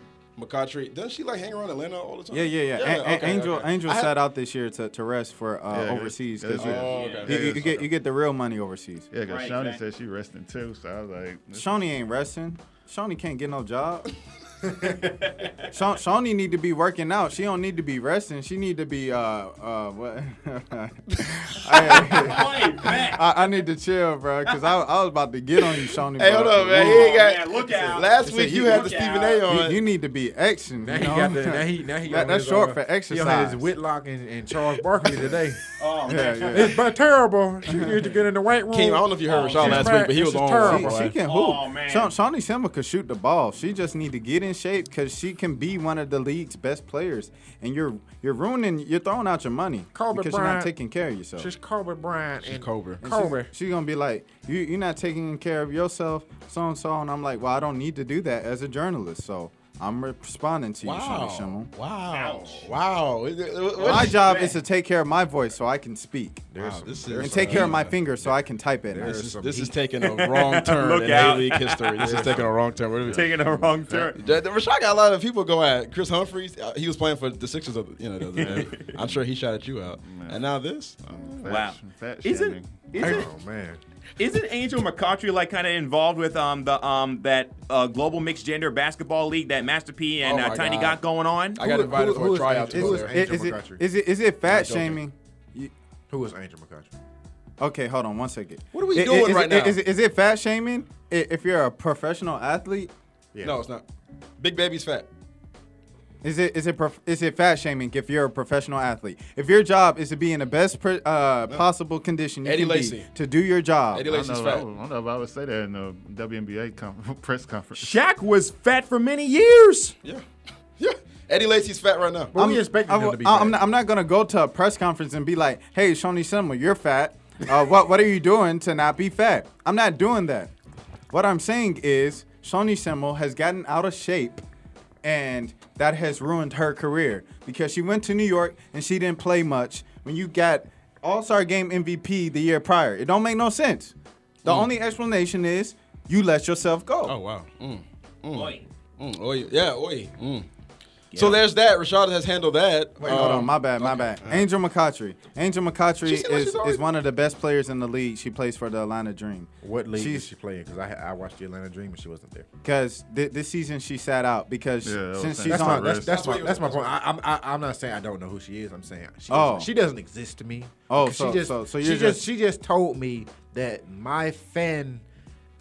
McCautry. Doesn't she like hang around Atlanta all the time? Yeah, yeah, yeah. A- A- okay, Angel, okay. Angel I had- sat out this year to, to rest for uh, Yeah, overseas yeah, because yeah, you, Oh, yeah, okay. you, you get you get the real money overseas. Yeah, because Right, Shawnee exactly. said she resting too, so I was like, this- Shawnee ain't resting. Shawnee can't get no job. Sha- Shawnee need to be working out. She don't need to be resting. She need to be uh uh what? I, I, I need to chill, bro, because I, I was about to get on you, Shawnee. Hey, bro. hold up, man. He You- ain't got. man, look out. Last He week said, you you had the look Stephen A You, on. you need to be action. You Now he know? got the, now he, now he That- on that's his, short uh, for He on his exercise. Whitlock and, and Charles Barkley today. Oh man. yeah, yeah. it's but terrible. She needs to get in the weight room. Came, I don't know if you Oh, heard Rashad she's last back. week, but he This was is on. terrible. bro. She, she can hoop. Oh, man. Sha- Shawnee Simba could shoot the ball. She just need to get in shape because she can be one of the league's best players. And you're you're ruining, you're throwing out your money Kobe because you're not Bryant. taking care of yourself. She's Kobe Bryant. and Cobra. And Kobe. She's, she's gonna be like, you, you're not taking care of yourself, so and so. And I'm like, well, I don't need to do that as a journalist. So I'm responding to you, Shawnee Wow. Simon. Wow. Wow. Is it- what- My job is to take care of my voice so I can speak, Wow, this is- and take care of my fingers so I can type it. This is, some this is heat. taking a wrong turn Look in out. A-League history. This is taking a wrong turn. What are we- Taking a wrong turn. The- the- Rashad got a lot of people go at Chris Humphreys. uh, He was playing for the Sixers, of, you know. The other day. I'm sure he shouted you out. And now this, fat, Wow. fat Isn't shaming. isn't Oh man. Isn't Angel McCautry like kind of involved with um the um that uh, global mixed gender basketball league that Master P and Oh uh, my Tiny God. Mm. got going on? I got invited who- who for a is tryout to Angel? go Who is there. Angel is, it, McCutcheon. is it is it fat joking. shaming? You- Who was Angel McCutcheon? Okay, hold on one second. What are we I- doing is it- right now? Is, it- is it fat shaming i- if you're a professional athlete? Yeah. No, it's not. Big Baby's fat. Is it is it prof- is it fat shaming if you're a professional athlete? If your job is to be in the best pr- uh, possible condition you Eddie can Lacy. be to do your job, Eddie I Lacy's don't, know, I, fat. don't, know if I would say that in the WNBA com- press conference. Shaq was fat for many years. Yeah, yeah. Eddie Lacy's fat right now. But we expected I him to w- be. I- fat. I'm not, I'm not gonna go to a press conference and be like, "Hey, Shawnee Simba, you're fat. Uh, what what are you doing to not be fat?" I'm not doing that. What I'm saying is, Shawnee Simba has gotten out of shape, and that has ruined her career because she went to New York and she didn't play much. When you got All Star Game MVP the year prior, it don't make no sense. The Mm. only explanation is you let yourself go. Oh wow. Mm, Boy. mm, oi. Yeah, oi. Mm. So there's that. Rashad has handled that. Wait, hold Um, on. My bad. My bad. Angel McCautry. Angel McCautry She seems like is, she's always- is one of the best players in the league. She plays for the Atlanta Dream. What league She's- is she playing? Because I I watched the Atlanta Dream and she wasn't there. Because this season she sat out because Yeah, that since was she's That's my on. that's, that's That's my what you- that's my point. I, I'm I, I'm not saying I don't know who she is. I'm saying she Oh. doesn't, she doesn't exist to me. Oh, Because so- she just so- so she you're just, just- she just told me that my fan,